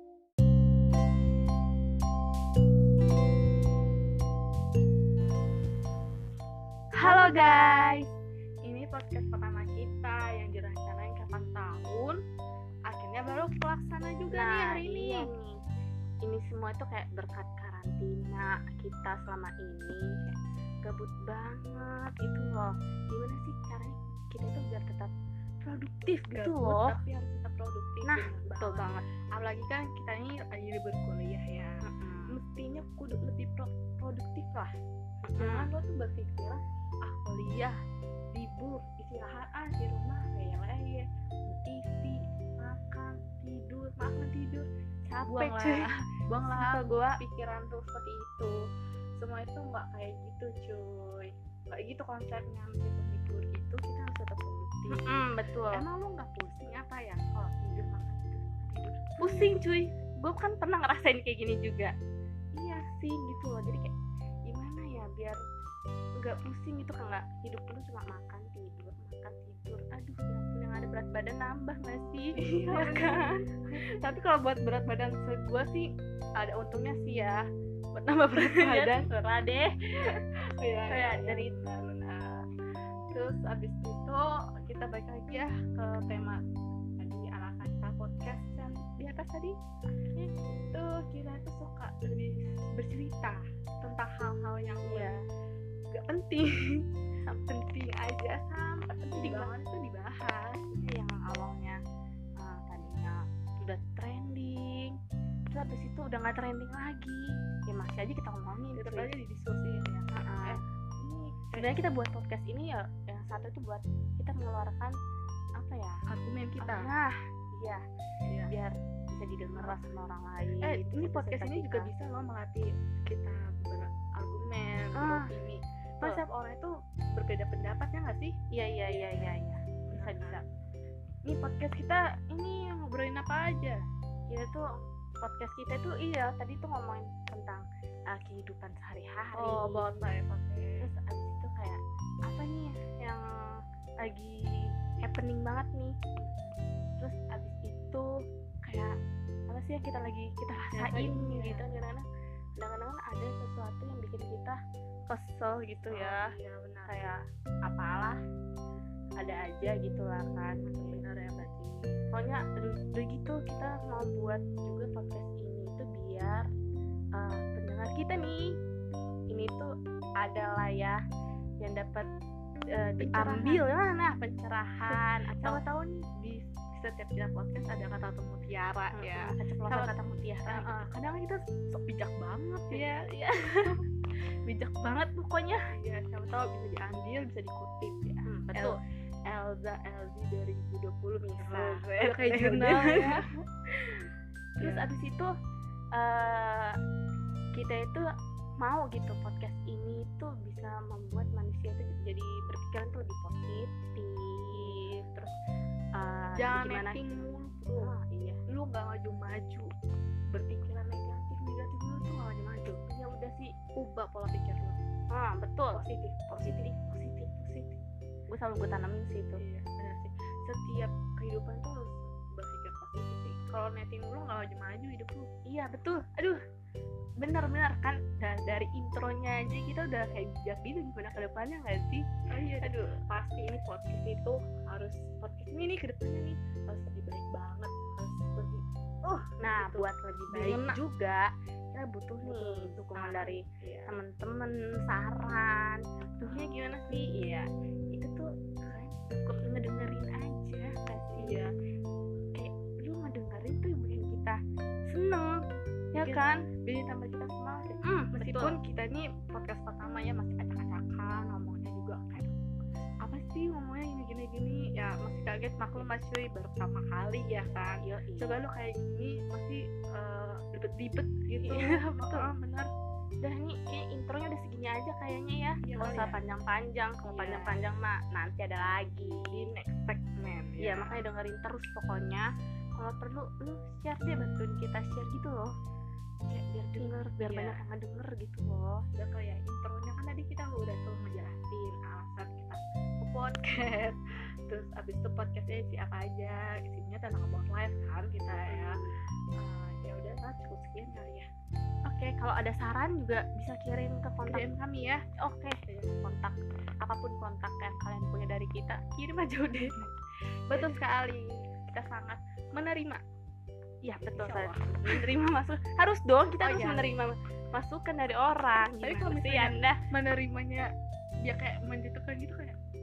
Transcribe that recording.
Halo guys, ini podcast pertama kita yang direncanain kapan tahun, akhirnya baru terlaksana juga Nah, nih hari ini. iya nih. Ini semua tuh kayak berkat karantina kita selama ini kayak gabut banget itu loh. Gimana sih caranya kita tuh biar tetap produktif gitu Gabut, loh. tapi harus tetap produktif. Nah, bener Betul banget. banget. Apalagi kan kita ini lagi berkuliah ya, mestinya kudu lebih pro- produktif lah. Jangan lo tuh berpikir ah kuliah libur istirahat ah di rumah lele TV iya. makan tidur makan tidur Capek buanglah cuy. buanglah Sumpah gua pikiran tuh seperti itu semua itu nggak kayak gitu cuy nggak gitu konsepnya meskipun tidur itu kita harus tetap produktif Mm-mm, betul. emang lu nggak pusing apa ya kalau tidur makan tidur makan tidur pusing cuy. Gue kan pernah ngerasain kayak gini juga. iya sih gitu loh jadi kayak gimana ya biar gitu, Nggak pusing itu kan nggak hidup lu cuma makan tidur makan tidur. Aduh, ya ampun yang ada berat badan nambah nggak sih? iya kan tapi kalau buat berat badan gue sih ada untungnya sih ya buat nambah berat badan Badan serah Iya deh. Oh iya, Oh iya, iya, dari ah, dari terus abis itu kita balik lagi ya ke tema tadi anak kita podcast yang di atas tadi itu kita tuh suka lebih bercerita tentang hal-hal yang Iya. gak penting penting aja sampai penting banget tuh dibahas Iya. yang awalnya uh, tadinya udah trending terus habis itu udah nggak trending lagi ya masih aja kita ngomongin tetap cuy. aja didiskusin ya Heeh. eh, Nah, sebenarnya kita buat podcast ini ya yang satu itu buat kita mengeluarkan apa ya argumen kita nah iya Iya. biar bisa didengar lah sama orang lain eh ini terus podcast cerita ini gitu. juga kita. bisa loh melatih kita berargumen Ah, beropini betul. pas setiap orang itu berbeda pendapatnya nggak sih iya iya iya iya iya bisa bisa ini podcast kita ini ngobrolin apa aja kita tuh podcast kita tuh iya tadi tuh ngomongin tentang uh, kehidupan sehari-hari about life Oh, oke terus abis itu kayak apa nih yang lagi happening banget nih terus abis itu kayak apa sih yang kita lagi kita rasain Rasain, gitu kadang-kadang kadang-kadang ada sesuatu yang bikin kita kesel gitu ya iya benar kayak apalah ada aja gitu lah kan benar ya berarti soalnya udah udah gitu kita mau buat juga podcast ini tuh biar uh, pendengar kita nih ini tuh adalah ya yang dapat uh, diambil nah, nah, pencerahan atau tahu-tahu nih di setiap kita podcast ada kata atau mutiara ya ya keceplosan Sama- kata mutiara gitu. Nah, eh, kadang kita sok bijak banget ya Iya, iya. bijak banget pokoknya ya siapa tahu bisa diambil bisa dikutip ya Hmm, betul Elza Elzi 2020 Nah, misalnya udah kayak jurnal ya. Terus Iya. abis itu eh, kita itu mau gitu podcast ini tuh bisa membuat manusia itu jadi berpikiran tuh lebih positif. Terus eh, jangan gimana? netting mulu bro Ah, iya. lu gak maju-maju berpikiran negatif negatif lu tuh gak maju-maju Ya udah sih. ubah pola pikir lu Ah, betul. positif Positif, positif, positif. Gue selalu gue tanamin sih itu. iya benar sih setiap kehidupan tuh harus berpikir positif sih kalau netting lu gak maju-maju hidup lu Iya, betul. Aduh. Bener-bener kan da- dari intronya aja kita udah kayak bijak gitu gimana ke depannya gak sih? oh iya Aduh, pasti ini podcast itu harus podcast ini nih kedepannya nih harus lebih baik banget harus lebih Nah, Gitu. buat lebih baik Dimana? juga kita butuh nih Butuh dukungan saran. dari iya temen-temen saran. Duhnya gimana sih? Iya, itu tuh kalian cukup ngedengerin aja nggak sih. iya Kayak lu ngedengerin tuh yang bikin kita seneng, ya Bikin- kan? jadi tambah kita semangat ya. Hmm, meskipun kita ini podcast pertama ya masih acak-acakan ngomongnya juga kayak apa sih ngomongnya gini gini gini ya masih kaget maklum mas cuy baru pertama kali ya kan Yo, coba lu kayak gini masih eh, ribet-ribet gitu Iya, betul. Heeh, bener udah nih kayak intronya udah segini aja kayaknya ya. Iya Nggak usah kali ya. panjang-panjang. Kalau Iya. panjang-panjang mah nanti ada lagi. di next segment Iya makanya dengerin terus pokoknya kalau perlu lu share deh bantuin kita share gitu loh kayak biar denger biar Iya. banyak yang denger gitu loh kan podcast terus abis itu podcastnya isi apa aja isinya tentang about life kan kita ya Eh, ya udah lah cukup sekian kali ya Oke, kalau ada saran juga bisa kirim ke kontak. kerjaan kami ya Oke, kontak apapun kontak yang kalian punya dari kita, kirim aja udah betul sekali. Kita sangat menerima Iya betul Insya San. Allah. Menerima masuk harus dong kita Oh, harus iya. menerima masukan dari orang. Tapi Gimana kalau sih misalnya- Anda? menerimanya ya kayak menjatuhkan gitu kayak